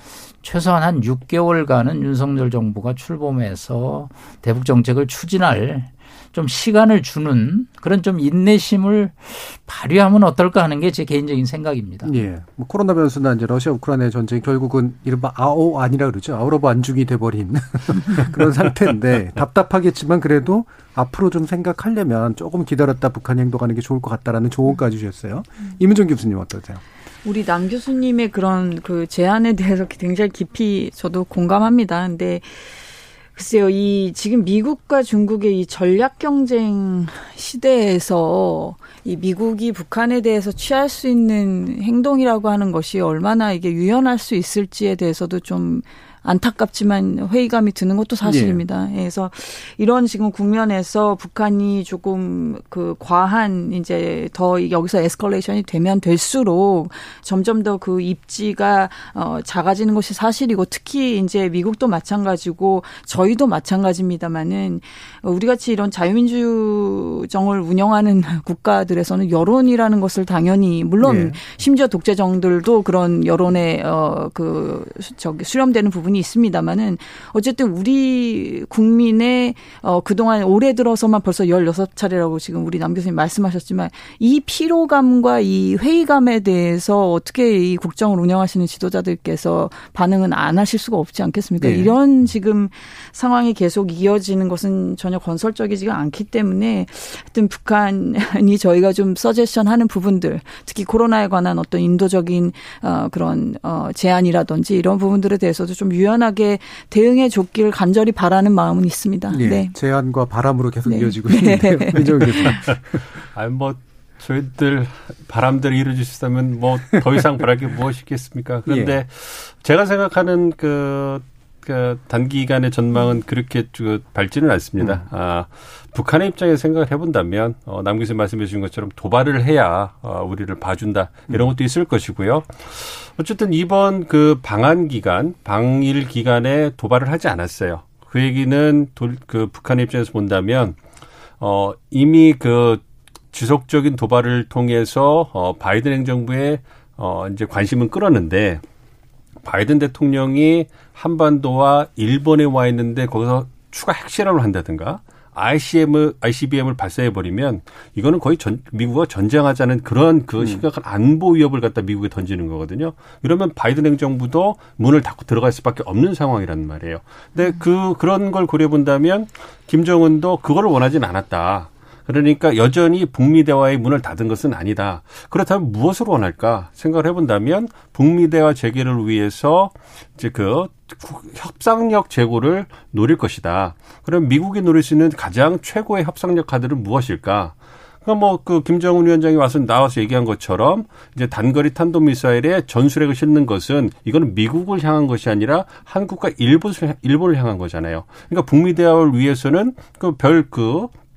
최소한 한 6개월간은 윤석열 정부가 출범해서 대북 정책을 추진할 좀 시간을 주는 그런 좀 인내심을 발휘하면 어떨까 하는 게 제 개인적인 생각입니다. 예. 뭐 코로나 변수나 이제 러시아 우크라이나 전쟁이 결국은 이른바 아오 아니라 그러죠. 아우러브 안중이 돼버린 그런 상태인데 답답하겠지만 그래도 앞으로 좀 생각하려면 조금 기다렸다 북한 행동하는 게 좋을 것 같다라는 조언까지 주셨어요. 이문정 교수님 어떠세요? 우리 남 교수님의 그런 그 제안에 대해서 굉장히 깊이 저도 공감합니다. 근데 글쎄요, 이 지금 미국과 중국의 이 전략 경쟁 시대에서 이 미국이 북한에 대해서 취할 수 있는 행동이라고 하는 것이 얼마나 이게 유연할 수 있을지에 대해서도 좀 안타깝지만 회의감이 드는 것도 사실입니다. 예. 그래서 이런 지금 국면에서 북한이 조금 그 과한 이제 더 여기서 에스컬레이션이 되면 될수록 점점 더 그 입지가 어 작아지는 것이 사실이고 특히 이제 미국도 마찬가지고 저희도 마찬가지입니다만은 우리 같이 이런 자유민주정을 운영하는 국가들에서는 여론이라는 것을 당연히 물론 네. 심지어 독재정들도 그런 여론에 어그 저기 수렴되는 부분이 부분이 있습니다만은 어쨌든 우리 국민의 어 그동안 올해 들어서만 벌써 16차례라고 지금 우리 남 교수님 말씀하셨지만 이 피로감과 이 회의감에 대해서 어떻게 이 국정을 운영하시는 지도자들께서 반응은 안 하실 수가 없지 않겠습니까? 네. 이런 지금 상황이 계속 이어지는 것은 전혀 건설적이지가 않기 때문에 하여튼 북한이 저희가 좀 서제션 하는 부분들 특히 코로나에 관한 어떤 인도적인 어 그런 어 제안이라든지 이런 부분들에 대해서도 좀 유연하게 대응해 줬기를 간절히 바라는 마음은 있습니다. 네. 네. 제안과 바람으로 계속 네. 이어지고 있는데요. 아니 뭐 저희들 바람대로 이루어질 수 있다면 뭐 더 이상 바랄 게 무엇이겠습니까? 그런데 예. 제가 생각하는 그, 그 단기간의 전망은 그렇게 그 밝지는 않습니다. 음. 아, 북한의 입장에 생각을 해본다면 어, 남 교수님 말씀해 주신 것처럼 도발을 해야 어, 우리를 봐준다 이런 것도 있을 것이고요. 어쨌든 이번 그 방한 기간, 방일 기간에 도발을 하지 않았어요. 그 얘기는 도, 그 북한의 입장에서 본다면 어 이미 그 지속적인 도발을 통해서 어 바이든 행정부의 어 이제 관심은 끌었는데 바이든 대통령이 한반도와 일본에 와 있는데 거기서 추가 핵실험을 한다든가 ICM, ICBM을 발사해 버리면 이거는 거의 전, 미국과 전쟁하자는 그런 그 음. 심각한 안보 위협을 갖다 미국에 던지는 거거든요. 이러면 바이든 행정부도 문을 닫고 들어갈 수밖에 없는 상황이란 말이에요. 근데 음. 그 그런 걸 고려 본다면 김정은도 그거를 원하진 않았다. 그러니까 여전히 북미 대화의 문을 닫은 것은 아니다. 그렇다면 무엇을 원할까 생각을 해본다면 북미 대화 재개를 위해서 이제 그 협상력 제고를 노릴 것이다. 그럼 미국이 노릴 수 있는 가장 최고의 협상력 카드는 무엇일까? 그러니까 뭐 그 김정은 위원장이 와서 나와서 얘기한 것처럼 이제 단거리 탄도 미사일에 전술핵을 싣는 것은 이거는 미국을 향한 것이 아니라 한국과 일본을 일본을 향한 거잖아요. 그러니까 북미 대화를 위해서는 그 별그 그